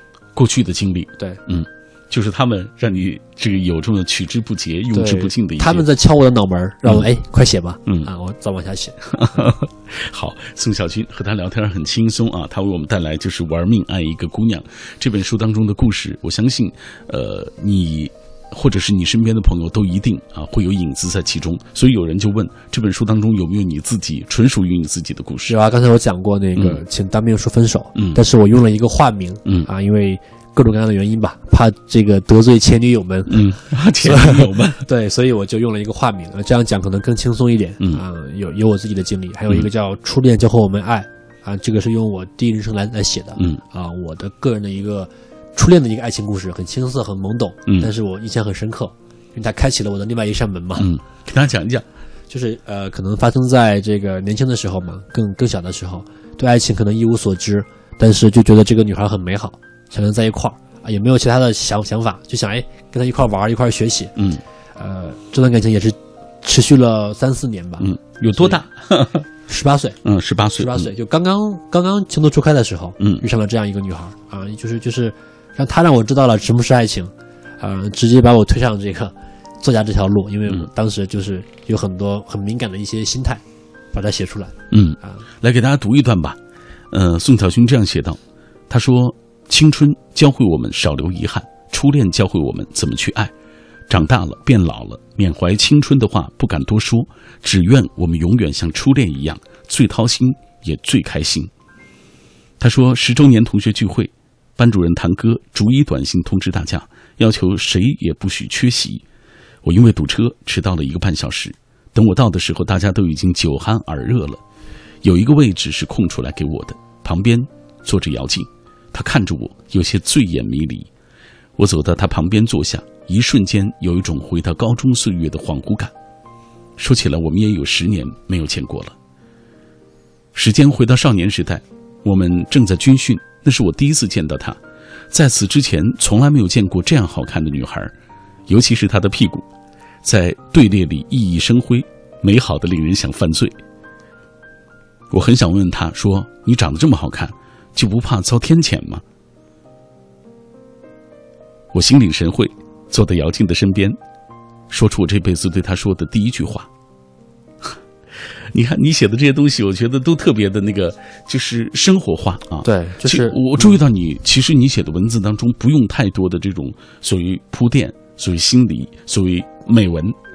过去的经历对就是他们让你这个有这么取之不竭、用之对不尽的一些。他们在敲我的脑门儿，让我、哎，快写吧。嗯啊，我再往下写。 好，宋小军和他聊天很轻松啊，他为我们带来就是《玩命爱一个姑娘》这本书当中的故事。我相信，呃，你或者是你身边的朋友都一定啊会有影子在其中。所以有人就问，这本书当中有没有你自己纯属于你自己的故是事？啊，刚才我讲过那个，请当面说分手。嗯但是我用了一个化名。嗯啊，因为各种各样的原因吧，怕这个得罪前女友们。嗯，啊前女友们，对，所以我就用了一个化名，呃这样讲可能更轻松一点。嗯啊，有有我自己的经历，还有一个叫《初恋教会我们爱》啊，这个是用我第一人称来来写的。嗯啊，我的个人的一个初恋的一个爱情故事，很青涩，很懵懂，嗯但是我印象很深刻，因为它开启了我的另外一扇门嘛。嗯，给大家讲一讲。就是呃，可能发生在这个年轻的时候嘛，更更小的时候，对爱情可能一无所知，但是就觉得这个女孩很美好，想跟在一块儿啊，也没有其他的想想法，就想哎跟她一块儿玩儿，一块儿学习。嗯呃，这段感情也是持续了三四年吧，嗯，有多大？十八岁，嗯，十八岁，十八岁就刚刚刚刚情窦初开的时候，嗯遇上了这样一个女孩儿啊，就是就是让她让我知道了什么是爱情，呃，直接把我推上这个作家这条路，因为我嗯当时就是有很多很敏感的一些心态，把它写出来。嗯啊，来给大家读一段吧。呃，宋小军这样写道：“他说，青春教会我们少留遗憾，初恋教会我们怎么去爱。长大了，变老了，缅怀青春的话不敢多说，只愿我们永远像初恋一样，最掏心也最开心。”他说，十周年同学聚会，班主任谭哥逐一短信通知大家，要求谁也不许缺席。我因为堵车迟到了一个半小时，等我到的时候，大家都已经酒酣耳热了。有一个位置是空出来给我的，旁边坐着姚静，她看着我，有些醉眼迷离。我走到她旁边坐下，一瞬间有一种回到高中岁月的恍惚感。说起来，我们也有十年没有见过了。时间回到少年时代，我们正在军训，那是我第一次见到她。在此之前，从来没有见过这样好看的女孩，尤其是她的屁股，在队列里熠熠生辉，美好的令人想犯罪。我很想问问他说：“你长得这么好看，就不怕遭天谴吗？”我心领神会，坐在姚静的身边，说出我这辈子对她说的第一句话。 你看，你写的这些东西，我觉得都特别的那个，就是生活化啊。对，就其是我注意到你，其实你写的文字当中不用太多的这种所谓铺垫、所谓心理、所谓美文，